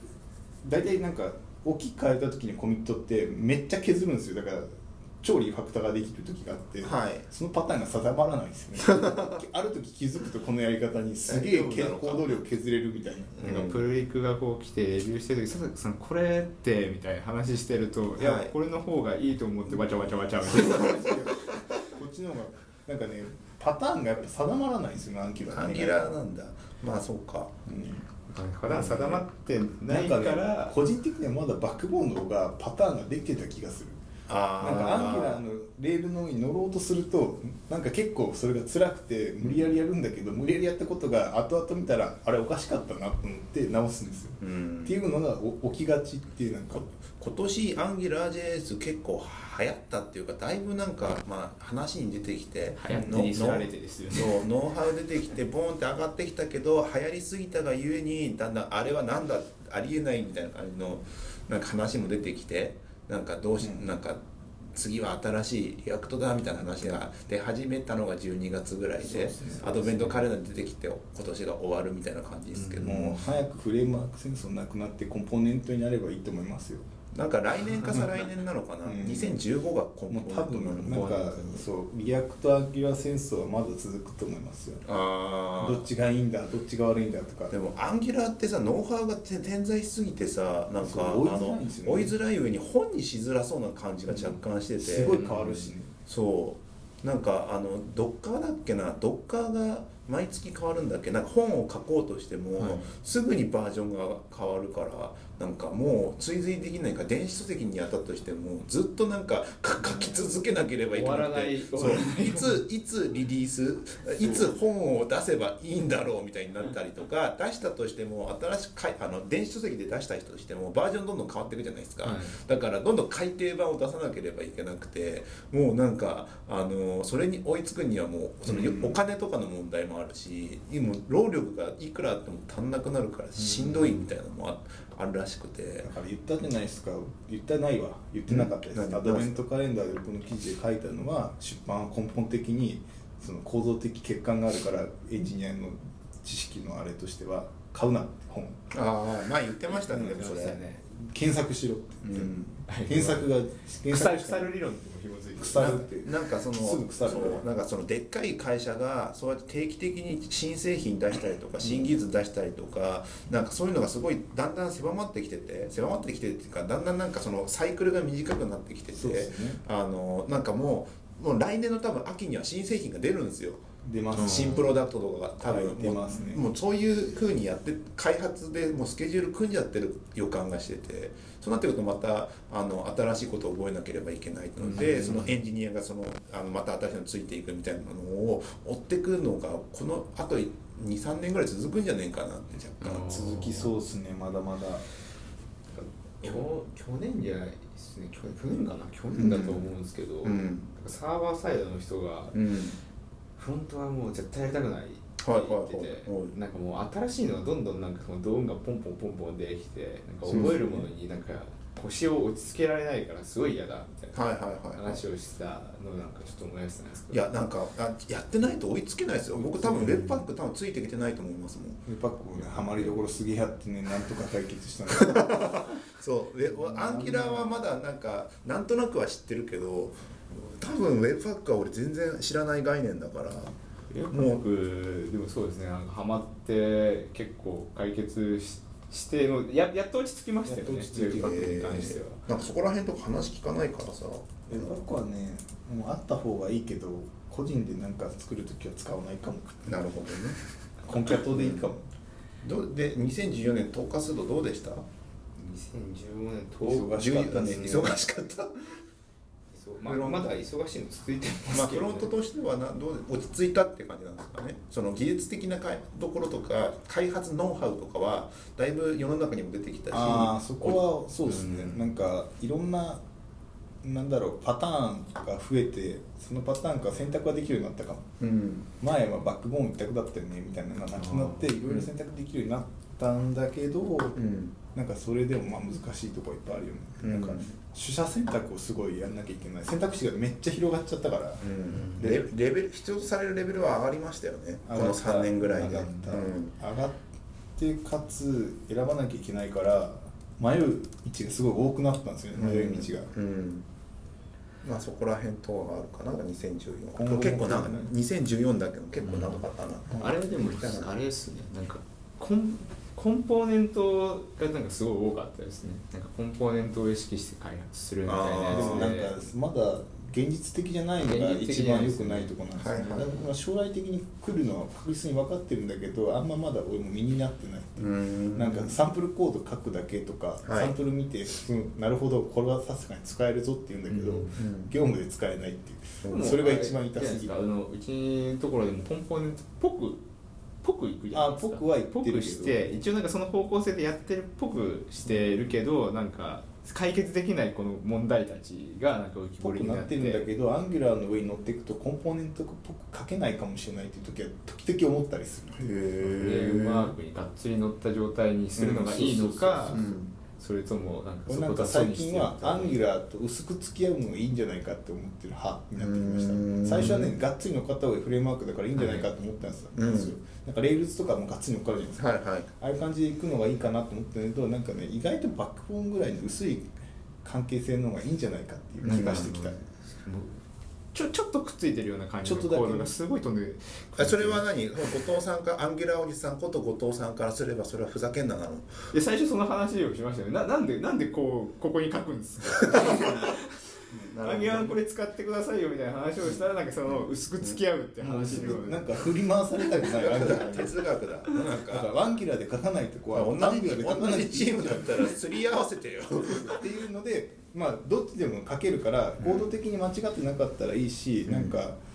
大体なんか大きく変えた時にコミットってめっちゃ削るんですよだから調理ファクターができる時があって、はいそのパターンが定まらないんですよ ねある時気づくとこのやり方にすげえ大丈夫なのか行動量削れるみたいななんかプルリクがこう来てレビューしてる時佐々木さんこれってみたいな話してると、い、やはいこれの方がいいと思ってわちゃわちゃわちゃみたいなこっちの方がなんかねパターンがやっぱ定まらないんですよねアンキュラアンギュラーなんだまあそうかうん普段定まってなないんかからね、個人的にはまだバックボーンの方がパターンができてた気がするあなんかアンギュラーのレールの上に乗ろうとするとなんか結構それが辛くて無理やりやるんだけど無理やりやったことが後々見たらあれおかしかったなと思って直すんですよ、うんっていうのがお起きがちっていうなんか今年アンギュラー JS 結構流行ったっていうかだいぶなんか、まあ、話に出てきて流行ってに知られてですよねそうノウハウ出てきてボーンって上がってきたけど流行りすぎたがゆえにだんだんあれはなんだありえないみたいな感じのなんか話も出てきてなんかどうし、なんか次は新しいリアクトだみたいな話が出始めたのが12月ぐらいでアドベントカレンダー出てきて今年が終わるみたいな感じですけども、もう早くフレームワーク戦争なくなってコンポーネントになればいいと思いますよなんか来年か再来年なのかな、うん2015がコンポーネもうント多分なんかそうリアクトアンギュラー戦争はまだ続くと思いますよあどっちがいいんだどっちが悪いんだとかでもアンギュラーってさノウハウがて点在しすぎてさなんそうか追いづらいんですよねあの追いづらい上に本にしづらそうな感じが若干してて、すごい変わるしね、そうなんかあのドッカーだっけなドッカーが毎月変わるんだっけなんか本を書こうとしても、すぐにバージョンが変わるからなんかもう追随できないから電子書籍にやったとしてもずっとなんかか書き続けなければいけな終わくらなていそういついつリリースいつ本を出せばいいんだろうみたいになったりとか出したとしても新しくかいあの電子書籍で出した人としてもバージョンどんどん変わっていくじゃないですか、はいだからどんどん改訂版を出さなければいけなくてもうなんかあのそれに追いつくにはもうそのうんお金とかの問題もあるし、もう労力がいくらあっても足んなくなるからしんどいみたいなのもああるらしくてだ。から言ったじゃないですか言ったないわ言ってなかったです、うんアドベントカレンダーでこの記事で書いたのは出版は根本的にその構造的欠陥があるからエンジニアの知識のあれとしては買うなって本ああ、まあ言ってましたね、でもそれ。検索しろって言って、うん検索が検腐索る腐る理論にも紐づいてる腐るっていうなんかそのすぐ腐るからそうなんかそのでっかい会社がそうやって定期的に新製品出したりとか新技術出したりとか、なんかそういうのがすごいだんだん狭まってきてて狭まってきてるっていうかだんだんなんかそのサイクルが短くなってきてて、そうですねあのなんかもうもう来年の多分秋には新製品が出るんですよ。出ます新プロダクトとかが多分はいも出う,、ますねもうそういうふうにやって開発でもうスケジュール組んじゃってる予感がしててそうなってくるとまたあの新しいことを覚えなければいけないので、そのエンジニアがそのあのまた新しいのついていくみたいなのを追ってくるのがこのあと23年ぐらい続くんじゃねえかなって若干、続きそうですねまだまだ去去年じゃないですね去去年かな去年だと思うんですけど、うんなんかサーバーサイドの人が、うん、フロントはもう絶対やりたくないってはい言はいはいっててはいなんかもう新しいのはどんどんなんかその動音がポンポンポンポン出てきてなんか覚えるものになんか腰を落ち着けられないからすごい嫌だみたいはいなはいはい話をしたのをなんかちょっと思い出したんですけいどやなんかあやってないと追いつけないですよ僕多分ウェブパック多分ついてきてないと思いますもんやっぱこうねハマりどころすげえやってねなんとか解決した んですけどそうでおアンキラーはまだなんかなんとなくは知ってるけど多分ウェブパックは俺全然知らない概念だからもうでもそうですねなんかハマって結構解決ししてのややっと落ち着きましたよねやっと落ち着いて留学に関しては。えーなんかそこら辺とか話聞かないからさえ僕はねもうあった方がいいけど個人でなんか作るときは使わないかもなるほどねコンキャットでいいかもどうで2014年投下数度どうでした2015年忙しかったですね14忙しかったそうまあまだ忙しいの続いてますけど、ね、まあ、フロントとしてはなどう落ち着いたって感じなんですかねその技術的なかいところとか開発ノウハウとかはだいぶ世の中にも出てきたしああそこはそうですね、うんなんかいろんななんだろうパターンが増えてそのパターンから選択ができるようになったかもうん前はバックボーン一択だったよねみたいなのがなくなってあいろいろ選択できるようになったんだけど、うんなんかそれでもまあ難しいところいっぱいあるよね、うんなんか取捨選択をすごいやんなきゃいけない選択肢がめっちゃ広がっちゃったから、うんでレレベル必要とされるレベルは上がりましたよねこ上がのった3年ぐらい上で、がうった、ん、上がってかつ選ばなきゃいけないから迷う道がすごい多くなったんですよね迷い道が、うんまあそこら辺等があるかな今後2014も結構長い2014だけど結構長かったな、あれでもあれですねなんかコンコンポーネントがなんかすごい多かったですねなんかコンポーネントを意識して開発するみたいなやあでもーなんつでかまだ現実的じゃないのが一番良くないとこなんですよね、はいはいだからまあ将来的に来るのは確実に分かってるんだけどあんままだ俺も身になってないっていうなんかサンプルコード書くだけとか、はいサンプル見て、うん、なるほどこれは確かに使えるぞって言うんだけど、うんん業務で使えないっていう、うんそれが一番痛すぎいるやあのうちのところでもコンポーネントっぽくぽくいくじゃないですかあぽくは言ってるけどぽくして一応なんかその方向性でやってるっぽくしてるけどなんか解決できないこの問題たちがなんか浮きぽ彫りくにななっっててるんだけどアンギュラーの上に乗っていくとコンポーネントっぽく書けないかもしれないっていう時は時々思ったりするへフえレームワークにがっつり乗った状態にするのがいいのか、うんそれともなんか俺そなこんだかけ最にして近やはったアンギュラーと薄く付き合うのがいいんじゃないかって思ってる派になってきまうーんした最初はねがっつり乗っかった方がフレームワークだからいいんじゃないかと思ったんですよ、うんなんかレールズとかもがっつり乗っかるじゃないですかはいはいああいう感じで行くのがいいかなと思ってるけどなんかね意外とバックボーンぐらいの薄い関係性の方がいいんじゃないかっていう気がしてきた、うんもうちょちょっとくっついてるような感じのちょコっとだけードがすごい飛んであそれは何後藤さんかアンギュラおじさんこと後藤さんからすればそれはふざけんななので最初その話をしましたよねななんでなんでこうここに書くんですかアンギュラーこれ使ってくださいよみたいな話をしたらなんかその薄く付き合うってもう話ちにょっとななんんか振り回されたくないわ けじゃないです哲学だなんだからかワンキラーで書かないとこはワ同ンキラーじで書か同ないじチームだだったらすり合わせてよっていうので、まあ、どっちでも書けるから行動的に間違ってなかったらいいし、なんか